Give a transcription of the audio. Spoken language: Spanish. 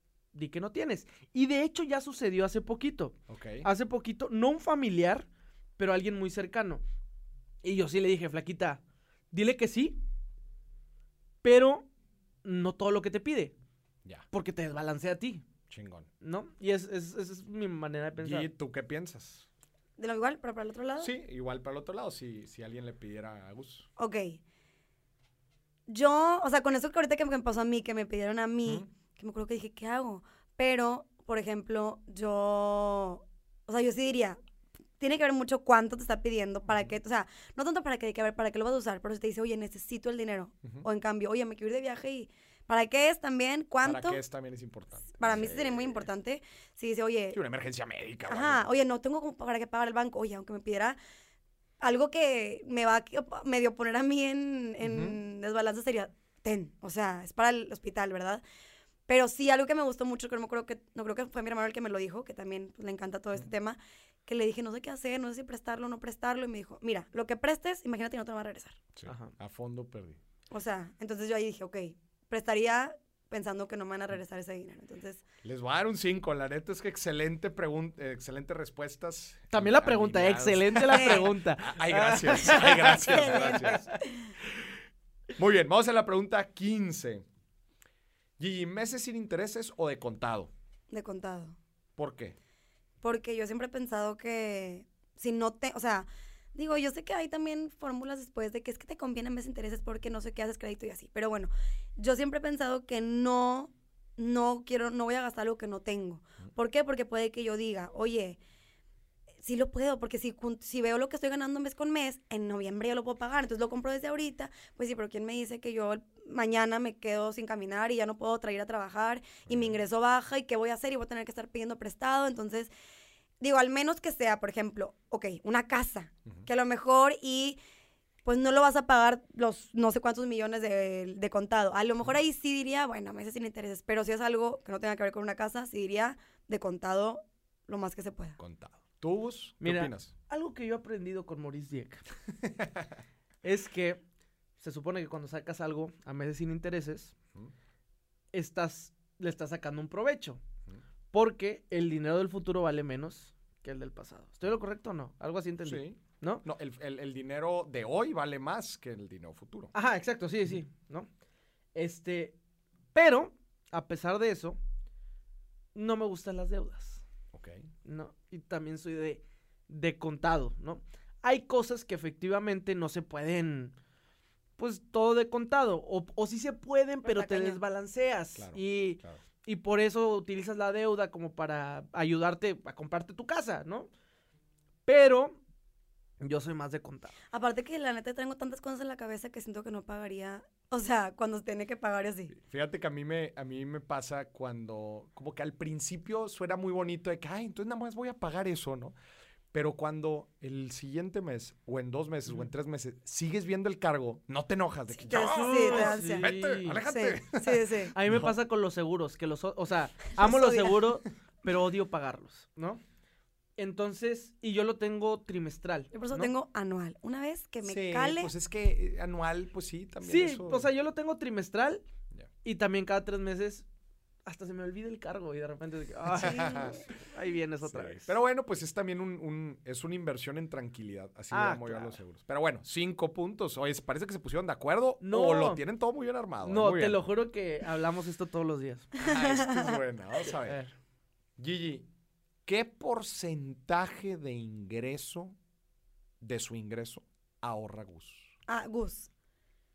di que no tienes. Y de hecho ya sucedió hace poquito. Ok. Ah, Hace poquito, no un familiar, pero alguien muy cercano. Y yo sí le dije, flaquita, dile que sí, pero no todo lo que te pide, Ya, porque te desbalancea a ti, chingón. ¿no? Y es, es- esa es mi manera de pensar. Gigi, ¿tú qué piensas? De lo igual, pero para el otro lado. Sí, igual para el otro lado, si, si alguien le pidiera a Gus. Ok. Yo, o sea, con eso que ahorita que me pasó a mí, que me pidieron a mí, Ujú. que me acuerdo que dije, ¿qué hago? Pero, por ejemplo, yo, o sea, yo sí diría, tiene que ver mucho cuánto te está pidiendo, para qué, o sea, no tanto para qué, que a ver, para qué lo vas a usar, pero si te dice, oye, necesito el dinero, Ujú. o en cambio, oye, me quiero ir de viaje y, ¿para qué es también? ¿Cuánto? Para que es también es importante. Para mí sí sería muy Sí. importante si dice, oye, Sí, una emergencia médica. o Ajá, algo. oye, no tengo como para que pagar el banco. Oye, aunque me pidiera algo que me va a que- medio poner a mí en, en desbalance sería, ten, o sea, es para el hospital, ¿verdad? Pero sí, algo que me gustó mucho, que no, me acuerdo que, no creo que fue mi hermano el que me lo dijo, que también pues, le encanta todo este tema, que le dije, no sé qué hacer, no sé si prestarlo o no prestarlo, y me dijo, mira, lo que prestes, imagínate que no te lo va a regresar. Sí, Ajá. A fondo perdí. O sea, entonces yo ahí dije, ok, prestaría pensando que no me van a regresar ese dinero. Entonces, Les voy a dar un 5. La neta es que excelente pregunta, excelentes respuestas. También la pregunta, Alineadas. excelente la Sí. pregunta. Ah, Ay, gracias. Ay, gracias. gracias. Muy bien, vamos a la pregunta 15. Gigi, ¿meses sin intereses o de contado? de contado. ¿Por qué? Porque yo siempre he pensado que si no te, o sea, digo, yo sé que hay también fórmulas después de que es que te conviene en vez de intereses porque no sé qué haces crédito y así. Pero bueno, yo siempre he pensado que no, no quiero, no voy a gastar lo que no tengo. ¿Por qué? Porque puede que yo diga, oye, sí lo puedo, porque si, jun- si veo lo que estoy ganando mes con mes, en noviembre yo lo puedo pagar, entonces lo compro desde ahorita, pues sí, pero ¿quién me dice que yo el- mañana me quedo sin caminar y ya no puedo traer a trabajar y mi ingreso baja y qué voy a hacer y voy a tener que estar pidiendo prestado? Entonces, digo, al menos que sea, por ejemplo, ok, una casa, Ujú. que a lo mejor y pues no lo vas a pagar los no sé cuántos millones de, de contado. A lo mejor ahí sí diría, bueno, a meses sin intereses, pero si es algo que no tenga que ver con una casa, sí diría de contado lo más que se pueda. Contado. ¿Tú, Gus? ¿Qué Mira. opinas? Algo que yo he aprendido con Maurice Dieck es que se supone que cuando sacas algo a meses sin intereses, Ujú. estás, le estás sacando un provecho. Ujú. Porque el dinero del futuro vale menos que el del pasado. ¿Estoy en lo correcto o no? Algo así entendí. Sí. ¿No? No, el, el- el dinero de hoy vale más que el dinero futuro. Ajá, exacto, sí, sí, ¿no? Este, pero, a pesar de eso, no me gustan las deudas. Ok. ¿no? Y también soy de, de contado, ¿no? Hay cosas que efectivamente no se pueden, pues todo de contado, o, o sí se pueden, Pero pero, Pues está te cañón. desbalanceas Claro, y, claro. y por eso utilizas la deuda como para ayudarte a comprarte tu casa, ¿no? Pero yo soy más de contado. Aparte que la neta tengo tantas cosas en la cabeza que siento que no pagaría, o sea, cuando se tiene que pagar y así. Fíjate que a mí, me, a mí me pasa cuando, como que al principio suena muy bonito de que, ay, entonces nada más voy a pagar eso, ¿no? Pero cuando el siguiente mes, o en dos meses, o en Ujú. tres meses, sigues viendo el cargo, no te enojas de que, ya "Ya, sé, te da sí. ansia. vete, aléjate. Sí, sí, sí. A mí me No. pasa con los seguros, que los, o- o sea, amo Los los odia. seguros, pero odio pagarlos, ¿no? Entonces, y yo lo tengo trimestral. Yo por eso ¿no? tengo anual. Una vez que me Sí, cale, Pues es que eh, anual, pues sí, también. Sí, eso- o sea, yo lo tengo trimestral Ya. y también cada tres meses hasta se me olvida el cargo y de repente de que, "Ah, ahí vienes otra Sí. vez. Pero bueno, pues es también un, un- es una inversión en tranquilidad. Así lo Ah, llamo yo a los claro. seguros. Pero bueno, cinco puntos. Oye, parece que se pusieron de acuerdo o No. lo tienen todo muy bien armado. ¿eh? no, Muy te bien. lo juro que hablamos esto todos los días. Ah, esta es buena. Vamos a A ver. ver, Gigi, ¿qué porcentaje de ingreso, de su ingreso, ahorra Gus? Ah, Gus.